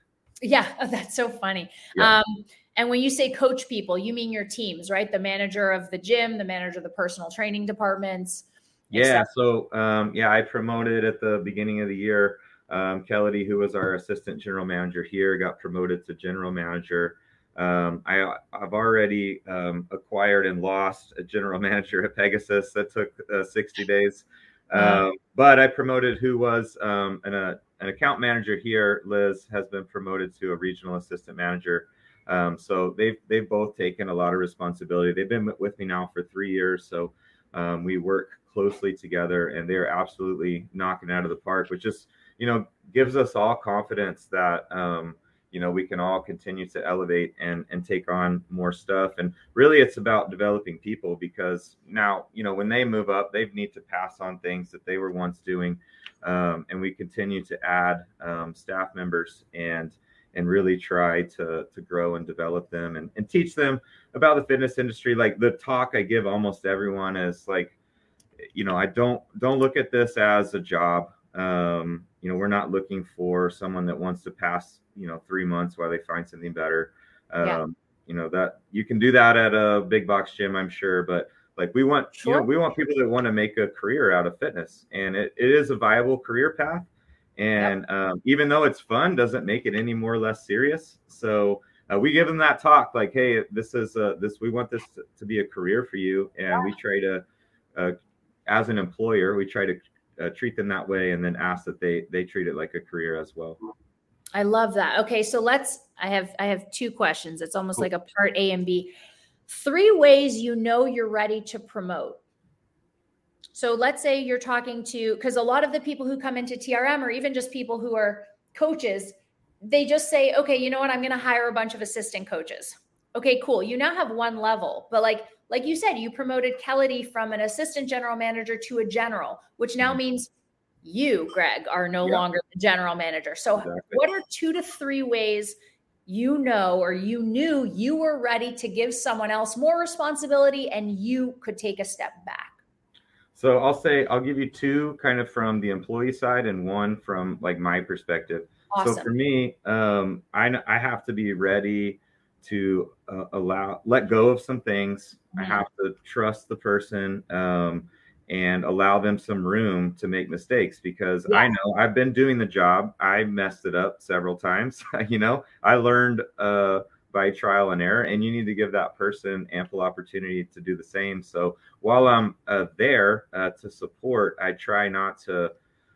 Yeah, that's so funny. Yeah. Um, and when you say coach people, you mean your teams, right? The manager of the gym, the manager of the personal training departments. Yeah. So um, yeah, I promoted at the beginning of the year um, Kelly, who was our assistant general manager here, got promoted to general manager. Um, I, have already um, acquired and lost a general manager at Pegasus. That took uh, 60 days. Um, but I promoted who was um, an, uh, an account manager here. Liz has been promoted to a regional assistant manager. Um, so they've they've both taken a lot of responsibility. They've been with me now for three years. So um, we work closely together, and they're absolutely knocking out of the park, which just you know, gives us all confidence that, um, you know, we can all continue to elevate and, and take on more stuff. And really, it's about developing people because now, you know, when they move up, they need to pass on things that they were once doing. Um, and we continue to add um, staff members and and really try to to grow and develop them and, and teach them about the fitness industry. Like the talk I give almost everyone is like, you know, I don't don't look at this as a job. Um, you know, we're not looking for someone that wants to pass, you know, three months while they find something better. Um, yeah. you know that you can do that at a big box gym, I'm sure, but like we want, sure. you know, we want people that want to make a career out of fitness, and it, it is a viable career path. And yep. um, even though it's fun, doesn't make it any more or less serious. So uh, we give them that talk, like, hey, this is a, this. We want this to, to be a career for you, and yeah. we try to, uh, as an employer, we try to uh, treat them that way, and then ask that they they treat it like a career as well. I love that. Okay, so let's. I have I have two questions. It's almost cool. like a part A and B. Three ways you know you're ready to promote. So let's say you're talking to because a lot of the people who come into TRM or even just people who are coaches, they just say, okay, you know what? I'm going to hire a bunch of assistant coaches. Okay, cool. You now have one level, but like like you said, you promoted Kelly from an assistant general manager to a general, which now mm-hmm. means you, Greg, are no yeah. longer the general manager. So, exactly. what are two to three ways you know or you knew you were ready to give someone else more responsibility and you could take a step back? So, I'll say, I'll give you two kind of from the employee side and one from like my perspective. Awesome. So, for me, um, I, I have to be ready to uh, allow, let go of some things. Mm-hmm. I have to trust the person. Um, and allow them some room to make mistakes because yeah. I know I've been doing the job. I messed it up several times. you know, I learned uh, by trial and error, and you need to give that person ample opportunity to do the same. So while I'm uh, there uh, to support, I try not to,